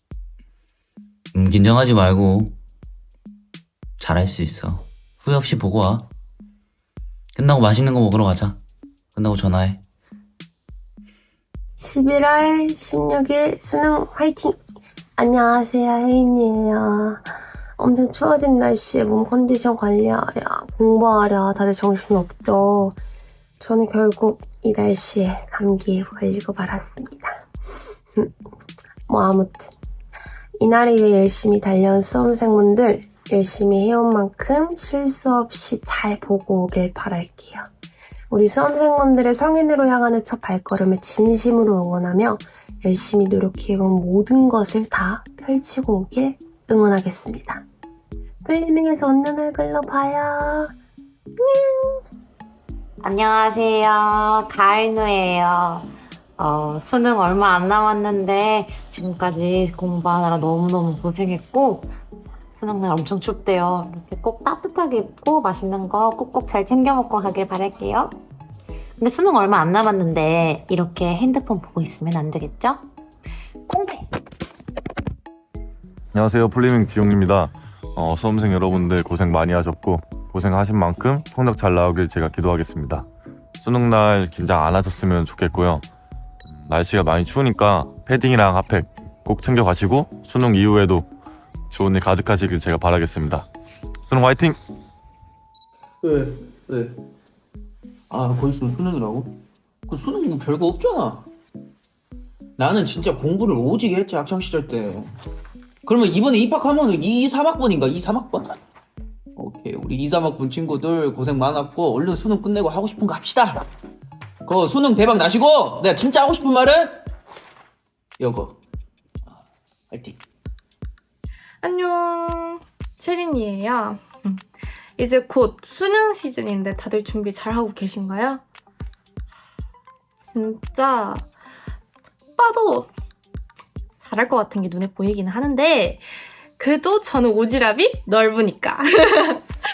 음, 긴장하지 말고. 잘할 수 있어. 후회 없이 보고 와. 끝나고 맛있는 거 먹으러 가자. 끝나고 전화해. 11월 16일 수능 화이팅! 안녕하세요, 혜인이에요. 엄청 추워진 날씨에 몸 컨디션 관리하랴, 공부하랴, 다들 정신없죠. 저는 결국 이 날씨에 감기에 걸리고 말았습니다. 뭐, 아무튼. 이날을 위해 열심히 달려온 수험생분들, 열심히 해온 만큼 실수 없이 잘 보고 오길 바랄게요. 우리 수험생분들의 성인으로 향하는 첫 발걸음을 진심으로 응원하며 열심히 노력해온 모든 것을 다 펼치고 오길 응원하겠습니다. 플리밍에서 웃는 얼굴로 봐요. 안녕 하세요. 가을누예요. 어, 수능 얼마 안 남았는데 지금까지 공부하느라 너무너무 고생했고 수능날 엄청 춥대요. 이렇게 꼭 따뜻하게 입고 맛있는 거 꼭꼭 잘 챙겨 먹고 가길 바랄게요. 근데 수능 얼마 안 남았는데 이렇게 핸드폰 보고 있으면 안 되겠죠? 공대! 안녕하세요. 플리밍 지용입니다. 어, 수험생 여러분들 고생 많이 하셨고 고생하신 만큼 성적 잘 나오길 제가 기도하겠습니다. 수능 날 긴장 안 하셨으면 좋겠고요. 음, 날씨가 많이 추우니까 패딩이랑 핫팩 꼭 챙겨 가시고 수능 이후에도 좋은 일 가득하시길 제가 바라겠습니다. 수능 화이팅! 왜? 왜? 아, 곧 있으면 수능이라고? 그 수능 뭐 별거 없잖아. 나는 진짜 공부를 오지게 했지, 학창시절 때. 그러면 이번에 입학하면은 2, 3학번인가? 2, 3학번? 오케이. 우리 2, 3학번 친구들 고생 많았고, 얼른 수능 끝내고 하고 싶은 거 합시다. 그 수능 대박 나시고, 내가 진짜 하고 싶은 말은? 아, 화이팅. 안녕, 채린이에요. 음, 이제 곧 수능 시즌인데 다들 준비 잘하고 계신가요? 진짜 딱 봐도 잘할 것 같은 게 눈에 보이기는 하는데 그래도 저는 오지랖이 넓으니까.